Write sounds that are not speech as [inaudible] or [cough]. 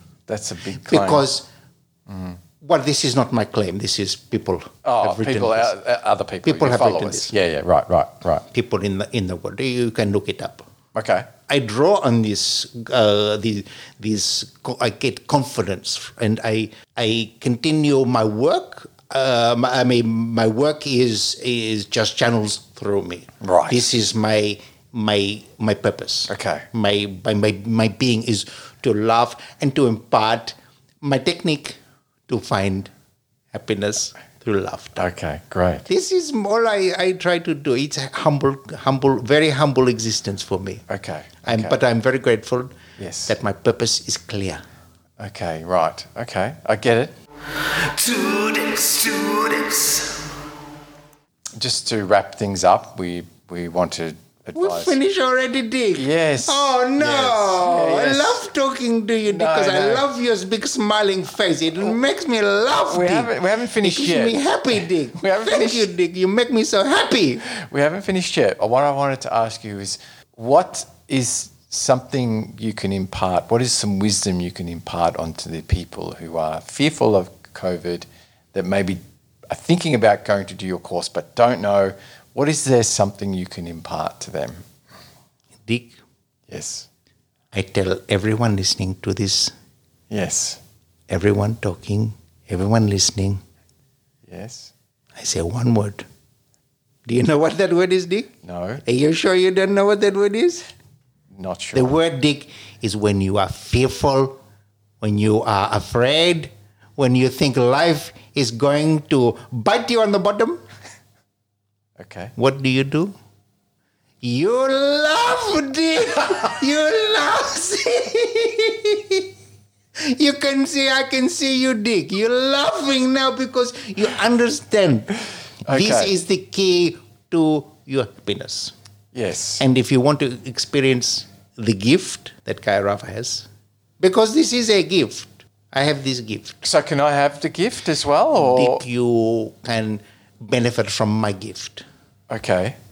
That's a big claim. Mm-hmm. Because, well, this is not my claim. This is people. oh, have written people, this. out, uh, other people, People your have written followers. this. Yeah, yeah, right, right, right. people in the in the world. You can look it up. Okay. I draw on this. Uh, the these co- I get confidence, and I I continue my work. Uh, my, I mean, my work is is just channels through me. Right. This is my my my purpose. Okay. My my my, my being is to love and to impart my technique to find happiness through to laughter. Okay, great. This is all I, I try to do. It's a humble, humble, very humble existence for me. Okay. I'm, okay. But I'm very grateful Yes. that my purpose is clear. okay, right. Okay, I get it. Two dicks, two dicks. Just to wrap things up, we we want to We advise. finished already, Dick. Yes. Oh no! Yes. Yeah, yes. I love talking to you No, because no. Oh. I love your big smiling face. It makes me laugh. We Dick. haven't- we haven't finished it keeps yet. me [laughs] happy, Dick. We haven't Thank finished- you, Dick. You make me so happy. We haven't finished yet. What I wanted to ask you is what is something you can impart? What is some wisdom you can impart onto the people who are fearful of COVID that maybe are thinking about going to do your course but don't know? What is there something you can impart to them? Dick, Yes. I tell everyone listening to this, Yes. everyone talking, everyone listening. Yes. I say one word. Do you know what that word is, Dick? No. Are you sure you don't know what that word is? Not sure. The word dick is when you are fearful, when you are afraid, when you think life is going to bite you on the bottom. okay. What do you do? You love dick. [laughs] you love. [laughs] you can see. I can see you, dick. You're laughing now because you understand. This Okay. is the key to your happiness. Yes. And if you want to experience the gift that Kai Rafa has, because this is a gift, I have this gift. so can I have the gift as well or Dick, you can benefit from my gift. Okay.